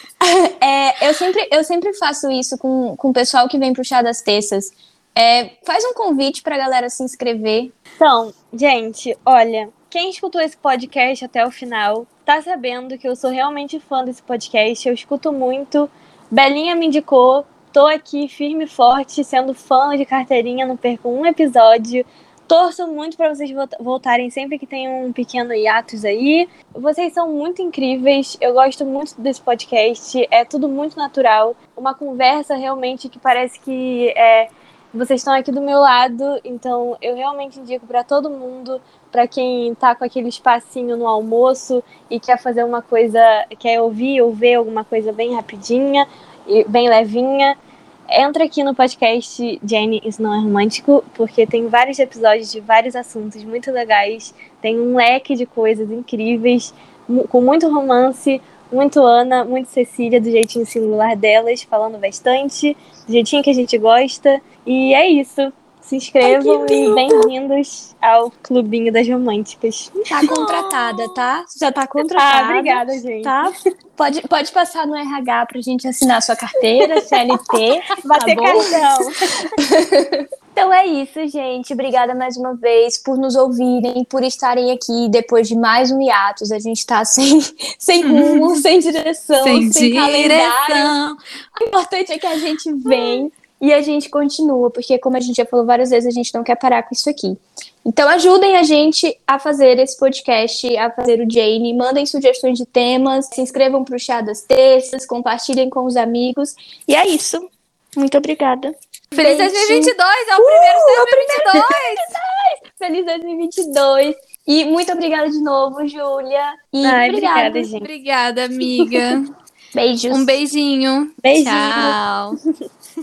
É, eu, sempre, eu sempre faço isso com, com o pessoal que vem pro Chá das Terças. É, faz um convite pra galera se inscrever. Então, gente, olha, quem escutou esse podcast até o final tá sabendo que eu sou realmente fã desse podcast. Eu escuto muito. Belinha me indicou. Tô aqui firme e forte, sendo fã de carteirinha, não perco um episódio. Torço muito para vocês voltarem sempre que tem um pequeno hiatus aí. Vocês são muito incríveis. Eu gosto muito desse podcast. É tudo muito natural. Uma conversa realmente que parece que é, vocês estão aqui do meu lado. Então eu realmente indico para todo mundo, para quem tá com aquele espacinho no almoço e quer fazer uma coisa, quer ouvir ou ver alguma coisa bem rapidinha e bem levinha entra aqui no podcast Jenny Isso Não É Romântico, porque tem vários episódios de vários assuntos muito legais, tem um leque de coisas incríveis, com muito romance, muito Ana, muito Cecília, do jeitinho singular delas, falando bastante, do jeitinho que a gente gosta. E é isso. Se inscrevam Ai, e bem-vindos ao Clubinho das Românticas. Tá contratada, tá? Já tá contratada. Ah, obrigada, gente. Tá? Pode, pode passar no RH pra gente assinar sua carteira, CLT. Bater tá cartão. Então é isso, gente. Obrigada mais uma vez por nos ouvirem, por estarem aqui depois de mais um hiatus. A gente tá sem, sem rumo, sem direção, Sem sem, calendário. direção. O importante é que a gente vem e a gente continua, porque como a gente já falou várias vezes, a gente não quer parar com isso aqui. Então ajudem a gente a fazer esse podcast, a fazer o Jane, mandem sugestões de temas, se inscrevam para o Chá das Terças, compartilhem com os amigos. E é isso. Muito obrigada. Feliz Beijo. 2022, é o primeiro Uh, de 2022. Feliz 2022. E muito obrigada de novo, Júlia. E Ai, obrigada. obrigada, gente. Obrigada, amiga. Beijos. Um beijinho. Beijinho. Tchau.